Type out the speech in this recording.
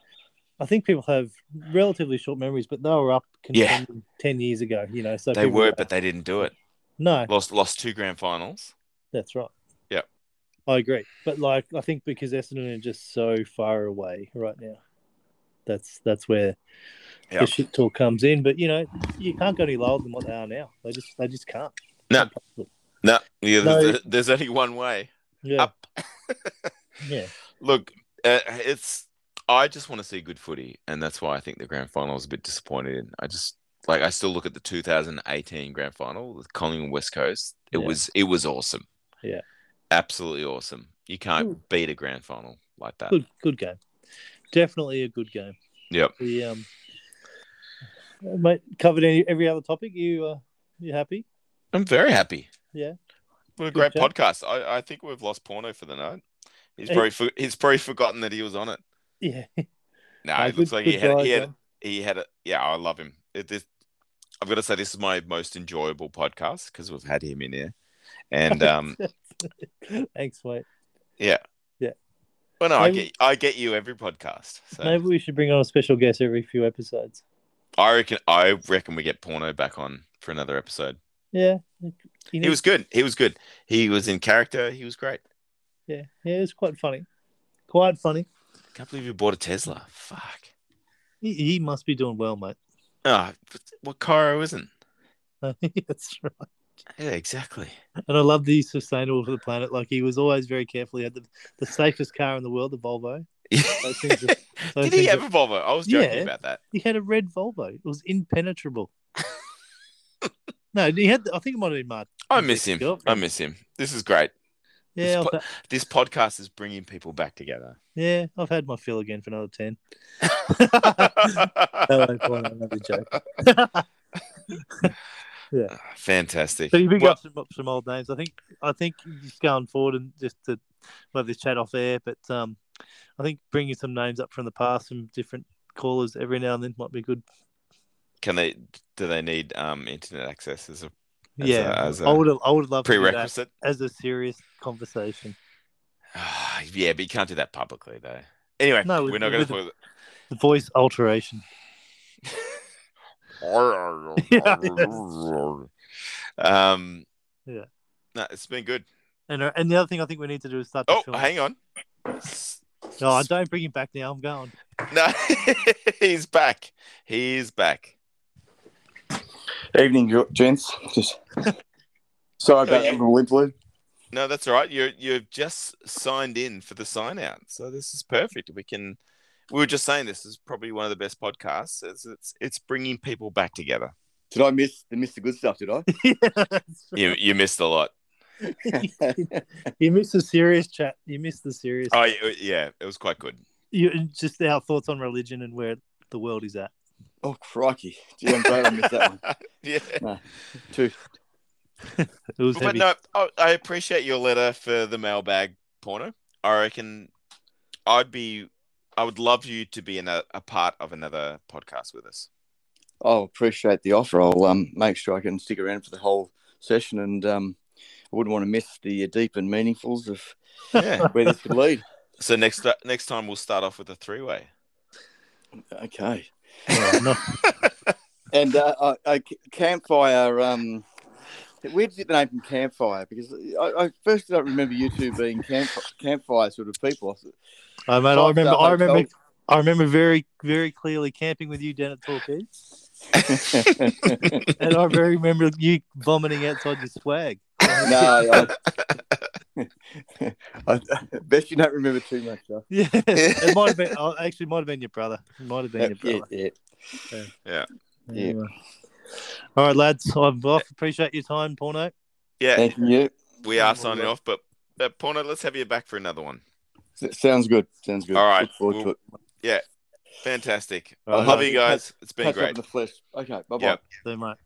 I think people have relatively short memories, but they were up Yeah. contending ten years ago. You know, so They people were, go, but they didn't do it. no, Lost lost two grand finals. That's right. Yeah. I agree. But like I think because Essendon are just so far away right now. That's that's where Yeah. the shit talk comes in. But you know, you can't go any lower than what they are now. They just they just can't. No. No, yeah, No. There's, there's only one way. Yeah. Up. yeah. Look, uh, it's I just want to see good footy, and that's why I think the grand final was a bit disappointed. In. I just like I still look at the 2018 grand final with Collingwood West Coast. It Yeah. was it was awesome. Yeah. absolutely awesome. You can't beat a grand final like that. Uh, Good good game. Definitely a good game. Yep. The um mate covered any every other topic. You uh you happy? I'm very happy. Yeah. What a Good great chat. podcast. I, I think we've lost Porno for the night. He's Hey. probably for, he's probably forgotten that he was on it. Yeah. No, Uh, it looks good- like he good had, guy, he had John. he had a yeah. I love him. It, this, I've got to say this is my most enjoyable podcast because we've had him in here, and um, Thanks, mate. well, no, I Maybe- get I get you every podcast. So Maybe we should bring on a special guest every few episodes. I reckon I reckon we get Porno back on for another episode. Yeah. He was good. He was good. He was in character. He was great. Yeah, yeah, it's quite funny. Quite funny. Can't believe you bought a Tesla. Fuck. He, he must be doing well, mate. Ah, what Caro isn't? That's right. Yeah, exactly. And I love the sustainable for the planet. Like he was always very careful. He had the, the safest car in the world, the Volvo. Those things are- Did those he things have are- a Volvo? I was joking Yeah. about that. He had a red Volvo. It was impenetrable. no, he had. I think it might have been Martin. I His miss him. I ex-girlfriend. miss him. This is great. It's Yeah, I've, po- This podcast is bringing people back together. yeah, I've had my fill again for another ten. No, Ah, I find another joke. Fantastic. So you pick Well, up some, some old names. I think I think just going forward and just to we'll have this chat off air, but um, I think bringing some names up from the past, some different callers every now and then might be good. can they? Do they need um, internet access as a As yeah, a- as a I would I would love to do that prerequisite? as a serious conversation. Ah, yeah, but you can't do that publicly though. Anyway, No, we're with- not going with- to talk. The voice alteration. um. Yeah. No, it's been good. And uh, and the other thing I think we need to do is start. to Oh, film. hang on. No, I don't bring him back now. I'm going. No, he's back. He's back. Evening, gr- gents. Just sorry about yeah. the lid blue. No, that's all right. You're you've just signed in for the sign out, so this is perfect. We can. We were just saying this is probably one of the best podcasts. It's it's, it's bringing people back together. Did I miss the miss the good stuff? Did I? You you missed a lot. you missed the serious chat. You missed the serious. Oh yeah, it was quite good. You and just our thoughts on religion and where the world is at. Oh crikey! Gee, I'm glad I missed that one. Yeah, Too. It was but heavy. no, I, I appreciate your letter for the mailbag porno. I reckon I'd be. I would love you to be in a, a part of another podcast with us. Oh, appreciate the offer. I'll um make sure I can stick around for the whole session, and um, I wouldn't want to miss the uh, deep and meaningfuls of Yeah. where this could lead. so next uh, next time we'll start off with a three way. Okay. Oh, no. And uh, I, I, campfire. Um, where did you get the name from campfire? Because I, I first don't remember you two being camp, campfire sort of people. Oh, mate, I Five-star remember, I hotel. remember, I remember very, very clearly camping with you down at Torpeys, and I very remember you vomiting outside your swag. no, I, I bet you don't remember too much. Though. Yeah, it might have been. Oh, actually, it might have been your brother. It might have been your yeah, brother. yeah. yeah. Anyway. All right, lads. I've, I appreciate your time, Porno. Yeah, Thank you. we are signing off, but uh, Porno, let's have you back for another one. S- sounds good. Sounds good. All right, Look forward to we'll- it. Fantastic. All I right. love you guys. It's been Catch up in great. the flesh. Okay. Bye bye. Yeah. See you, mate.